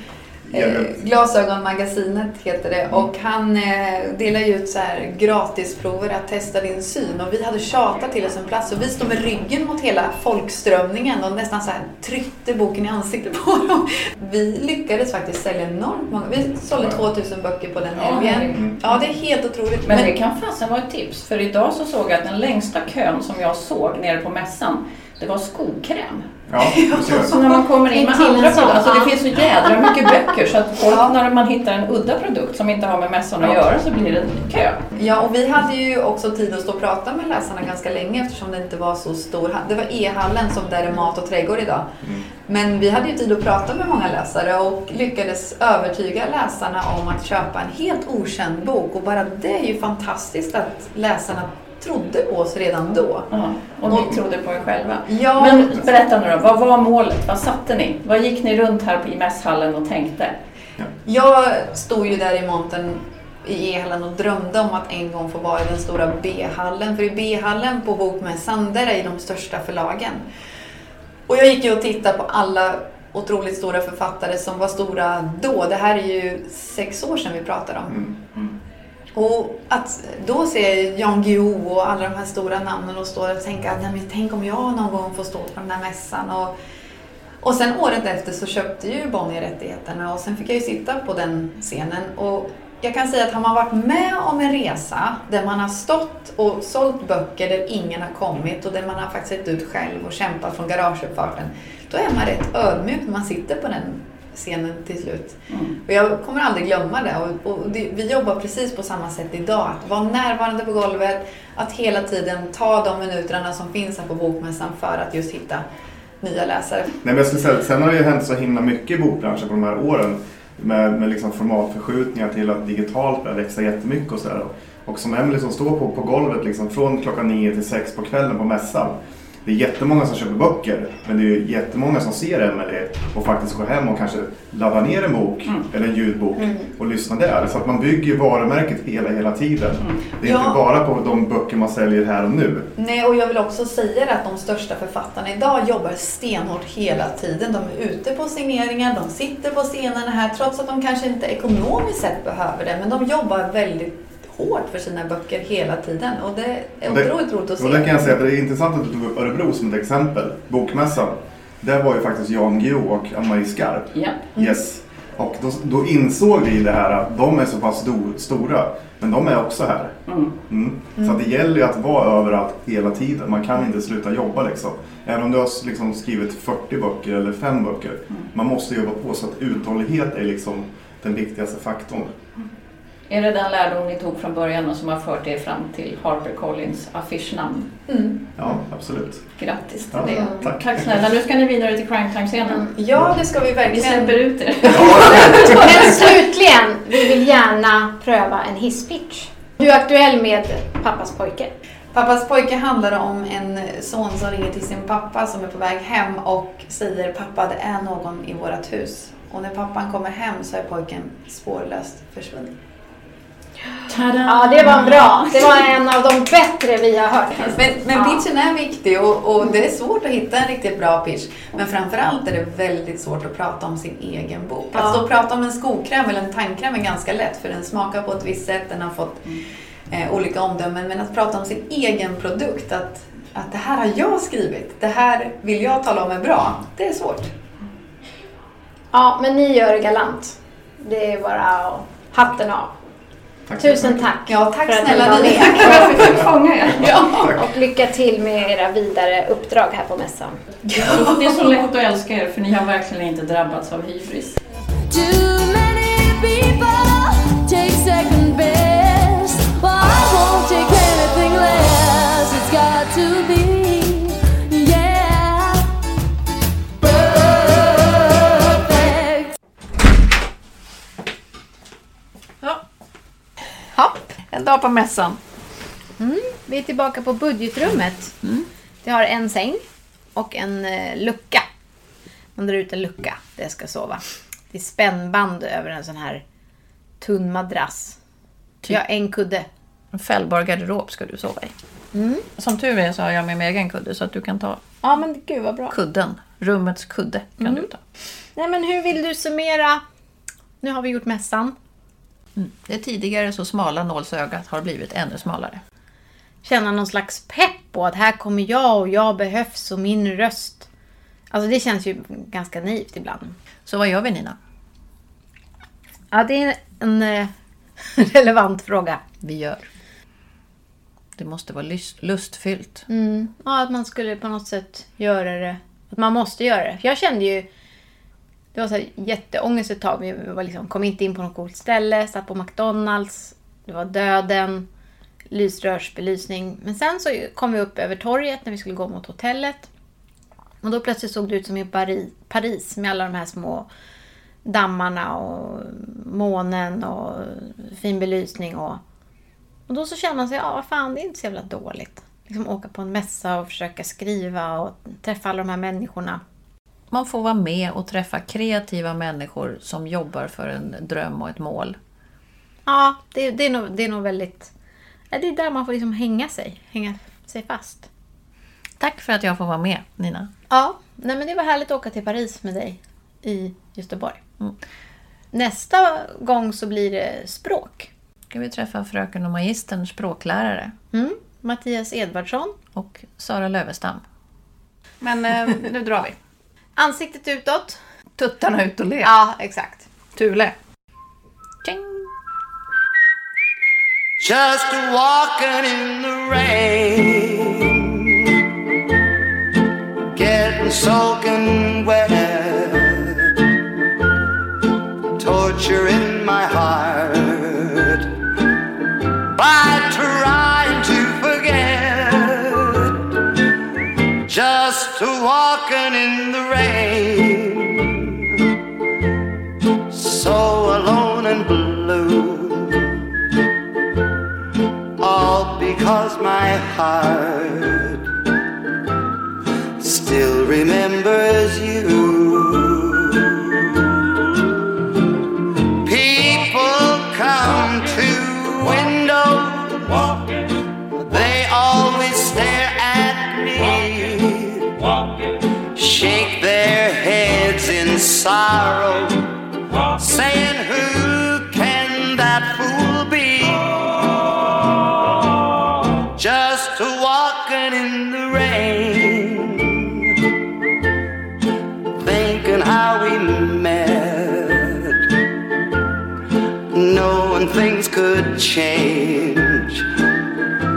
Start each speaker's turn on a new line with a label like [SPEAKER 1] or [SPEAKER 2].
[SPEAKER 1] eh, Glasögonmagasinet heter det och han eh, delar ju ut så här gratisprover att testa din syn och vi hade tjatat till oss en plats och vi stod med ryggen mot hela folkströmningen och nästan så här tryckte boken i ansiktet på dem. Vi lyckades faktiskt sälja enormt många. Vi sålde 2000 böcker på den helgen. Ja, det är helt otroligt.
[SPEAKER 2] Men det kan fasen vara ett tips. För idag så såg jag att den längsta kön som jag såg nere på mässan, det var skokräm.
[SPEAKER 3] Ja.
[SPEAKER 2] Så när man kommer in med andra produkter, alltså det finns så jädra mycket böcker så att folk, när man hittar en udda produkt som inte har med mässan att göra så blir det en kö.
[SPEAKER 1] Ja, och vi hade ju också tid att stå och prata med läsarna ganska länge eftersom det inte var så stor. Det var E-hallen som där är mat och trädgård idag. Men vi hade ju tid att prata med många läsare och lyckades övertyga läsarna om att köpa en helt okänd bok. Och bara det är ju fantastiskt att läsarna trodde på oss redan då.
[SPEAKER 2] Ja, och ni trodde på er själva.
[SPEAKER 1] Ja.
[SPEAKER 2] Men berätta nu då, vad var målet? Vad satte ni? Vad gick ni runt här på- i mässhallen och tänkte?
[SPEAKER 1] Jag stod ju där i montern i E-hallen och drömde om att en gång få vara i den stora B-hallen. För i B-hallen på Bokmässan, där är de största förlagen. Och jag gick ju och tittade på alla otroligt stora författare som var stora då. Det här är ju sex år sedan vi pratar om. Och att då se Jan Guillou och alla de här stora namnen och stå och tänka att "Nej, men tänk om jag någon gång får stå på den här mässan. Och, och sen året efter så köpte ju Bonnier rättigheterna och sen fick jag ju sitta på den scenen. Och jag kan säga att har man varit med om en resa där man har stått och sålt böcker där ingen har kommit och där man har faktiskt sett ut själv och kämpat från garageuppfarten. Då är man rätt ödmjuk när man sitter på den scenen till slut. Och jag kommer aldrig glömma det. Och, och det, vi jobbar precis på samma sätt idag. Att vara närvarande på golvet, att hela tiden ta de minuterna som finns här på Bokmässan för att just hitta nya läsare.
[SPEAKER 3] Nej, men jag skulle säga, sen har det ju hänt så himla mycket i bokbranschen på de här åren. Med, med liksom formatförskjutningar till att digitalt börjar växa jättemycket och sådär. Och som Emelie som står på, på golvet liksom, från klockan nio till sex på kvällen på mässan. Det är jättemånga som köper böcker, men det är jättemånga som ser Emelie och faktiskt går hem och kanske laddar ner en bok eller en ljudbok
[SPEAKER 1] Mm.
[SPEAKER 3] och lyssnar där. Så att man bygger varumärket hela, hela tiden. Det är
[SPEAKER 1] Ja.
[SPEAKER 3] inte bara på de böcker man säljer här och nu.
[SPEAKER 1] Nej, och jag vill också säga att de största författarna idag jobbar stenhårt hela tiden. De är ute på signeringar, de sitter på scenerna här trots att de kanske inte ekonomiskt sett behöver det. Men de jobbar väldigt hårt för sina böcker hela tiden och det är
[SPEAKER 3] Och det-
[SPEAKER 1] otroligt roligt att
[SPEAKER 3] Och där
[SPEAKER 1] se.
[SPEAKER 3] kan jag säga att det är intressant att du tog upp Örebro som ett exempel. Bokmässan. Där var ju faktiskt Jan Guillou och Ann-Marie Skarp.
[SPEAKER 2] Ja.
[SPEAKER 3] Yes. Och då, då insåg vi det här att de är så pass sto- stora. Men de är också här.
[SPEAKER 2] Mm.
[SPEAKER 3] Mm. Så att det gäller ju att vara överallt hela tiden. Man kan inte sluta jobba liksom. Även om du har liksom skrivit 40 böcker eller 5 böcker. Man måste jobba på så att uthållighet är liksom den viktigaste faktorn.
[SPEAKER 2] Är det den lärdom ni tog från början och som har fört er fram till Harper Collins affischnamn?
[SPEAKER 1] Mm.
[SPEAKER 3] Ja, absolut.
[SPEAKER 2] Grattis till
[SPEAKER 3] Ja,
[SPEAKER 2] det.
[SPEAKER 3] tack.
[SPEAKER 2] Tack snälla. Nu ska ni vidare till Crime Time-scenen.
[SPEAKER 1] Ja, det ska vi
[SPEAKER 2] Vi
[SPEAKER 1] verkligen.
[SPEAKER 2] släpper ut er.
[SPEAKER 4] Men slutligen, vi vill gärna pröva en hisspitch. Du är aktuell med Pappas pojke.
[SPEAKER 1] Pappas pojke handlar om en son som ringer till sin pappa som är på väg hem och säger pappa det är någon i vårt hus. Och när pappan kommer hem så är pojken spårlöst försvunnen.
[SPEAKER 4] Ja, det var bra. Det var en av de bättre vi har hört.
[SPEAKER 1] Men, men pitchen är viktig och, och det är svårt att hitta en riktigt bra pitch. Men framförallt är det väldigt svårt att prata om sin egen bok. Att stå och prata om en skokräm eller en tandkräm är ganska lätt för den smakar på ett visst sätt, den har fått eh, olika omdömen. Men att prata om sin egen produkt, att, att det här har jag skrivit, det här vill jag tala om är bra, det är svårt.
[SPEAKER 4] Ja, men ni gör det galant. Det är bara att- hatten av.
[SPEAKER 1] Tack
[SPEAKER 4] Tusen tack.
[SPEAKER 1] Ja, tack
[SPEAKER 4] för att
[SPEAKER 1] snälla
[SPEAKER 4] ni.
[SPEAKER 1] Tack för att vi fick fånga er. Ja.
[SPEAKER 4] Och lycka till med era vidare uppdrag här på mässan.
[SPEAKER 2] Det är så lätt att älska er för ni har verkligen inte drabbats av hybris.
[SPEAKER 5] Too many people take second best.
[SPEAKER 2] En dag på mässan.
[SPEAKER 4] Mm, vi är tillbaka på budgetrummet. Det har en säng och en eh, lucka. Man drar ut en lucka där jag ska sova. Det är spännband över en sån här tunn madrass. Ja, en kudde.
[SPEAKER 2] En fällbar garderob ska du sova i.
[SPEAKER 4] Mm.
[SPEAKER 2] Som tur är så har jag med mig egen kudde så att du kan ta
[SPEAKER 4] Ja, men gud vad bra.
[SPEAKER 2] kudden. Rummets kudde kan
[SPEAKER 4] Mm.
[SPEAKER 2] du ta.
[SPEAKER 4] Nej, men hur vill du summera? Nu har vi gjort mässan.
[SPEAKER 2] Det tidigare så smala nålsögat har blivit ännu smalare.
[SPEAKER 4] Känna någon slags pepp på att här kommer jag och jag behövs och min röst. Alltså det känns ju ganska naivt ibland.
[SPEAKER 2] Så vad gör vi Nina?
[SPEAKER 4] Ja, det är en eh, relevant fråga.
[SPEAKER 2] Vi gör. Det måste vara lust, lustfyllt.
[SPEAKER 4] Mm. Ja, att man skulle på något sätt göra det. Att man måste göra det. Jag kände ju... Det var så här jätteångest ett tag. Vi var liksom, kom inte in på något coolt ställe, satt på McDonalds. Det var döden, lysrörsbelysning. Men sen så kom vi upp över torget när vi skulle gå mot hotellet. Och då plötsligt såg det ut som i Paris, med alla de här små dammarna och månen och fin belysning. Och, och då så känner man sig, ja vad fan det är inte så jävla dåligt. Liksom åka på en mässa och försöka skriva och träffa alla de här människorna.
[SPEAKER 2] Man får vara med och träffa kreativa människor som jobbar för en dröm och ett mål.
[SPEAKER 4] Ja, det, det, är, nog, det är nog väldigt... Ja, det är där man får liksom hänga sig, hänga sig fast.
[SPEAKER 2] Tack för att jag får vara med Nina.
[SPEAKER 4] Ja, nej men det var härligt att åka till Paris med dig i Göteborg.
[SPEAKER 2] Mm.
[SPEAKER 4] Nästa gång så blir det språk.
[SPEAKER 2] Ska vi träffa fröken och magistern språklärare.
[SPEAKER 4] Mm. Mattias Edvardsson.
[SPEAKER 2] Och Sara Lövestam. Men eh, nu drar vi.
[SPEAKER 4] Ansiktet utåt.
[SPEAKER 2] Tuttarna ut och le.
[SPEAKER 4] Ja, exakt.
[SPEAKER 2] Thule.
[SPEAKER 6] Just walking in the rain, getting soaking walking in the rain, so alone and blue all because my heart still remembers you. Sorrow, saying, Who can that fool be? just walking in the rain, thinking how we met, knowing things could change.